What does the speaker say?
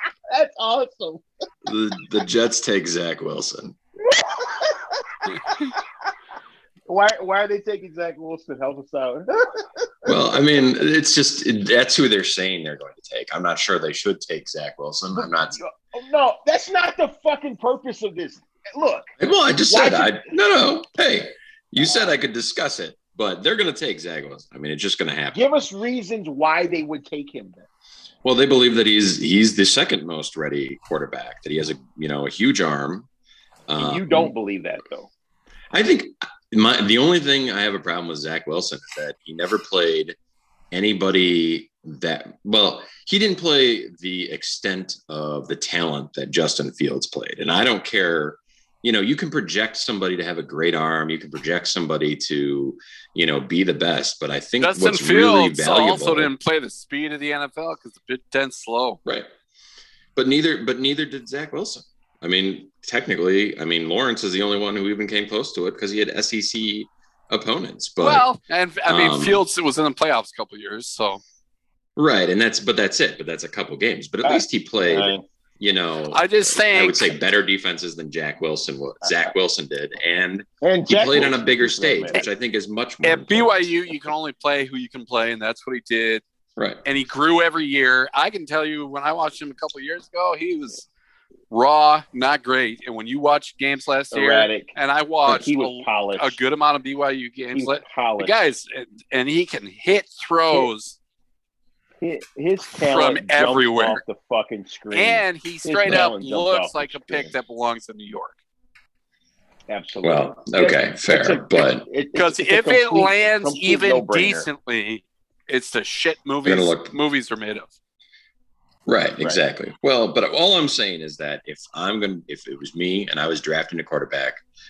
That's awesome. the, the Jets take Zach Wilson. Why why are they taking Zach Wilson? Help us out. Well, I mean, it's just that's who they're saying they're going to take. I'm not sure they should take Zach Wilson. I'm not. Oh, no, that's not the fucking purpose of this. Look, Well, I just said Why I. No, no. Hey, you said I could discuss it, but they're going to take Zach Wilson. I mean, it's just going to happen. give us reasons why they would take him then. Well, they believe that he's he's the second most ready quarterback. That he has a you know a huge arm. Um, you don't believe that though. I think my the only thing I have a problem with Zach Wilson is that he never played anybody that well he didn't play the extent of the talent that Justin Fields played and I don't care you know you can project somebody to have a great arm you can project somebody to you know be the best but I think Justin what's really Fields valuable also didn't play the speed of the NFL because the Big Ten's slow. Right. But neither but neither did Zach Wilson. I mean, technically, I mean Lawrence is the only one who even came close to it because he had SEC opponents. But well, and I mean, um, Fields was in the playoffs a couple years, so right, and that's but that's it. But that's a couple games. But at Uh, least he played, you know, I just think I would say better defenses than Jack Wilson would. Zach Wilson did. And And he Jack played on a Wilson bigger is that stage, man. which I think is much more at important. BYU you can only play who you can play, and that's what he did. Right. And he grew every year. I can tell you when I watched him a couple years ago, he was raw, not great. And when you watch games last year, Erratic. and I But watched he a, was polished. a good amount of BYU he games, was la- polished. guys, and, and he can hit throws, His, his talent From jumped everywhere. off the fucking screen. and he straight up talent jumped off looks the like a pick screen. that belongs in New York. Absolutely. Well, okay, It's a- fair. But it- it's- Because it's a if it complete- lands complete even no-brainer. decently, it's the shit movies Gonna look- movies are made of. Right, exactly. Well, but all I'm saying is that if I'm going to, if it was me and I was drafting a quarterback,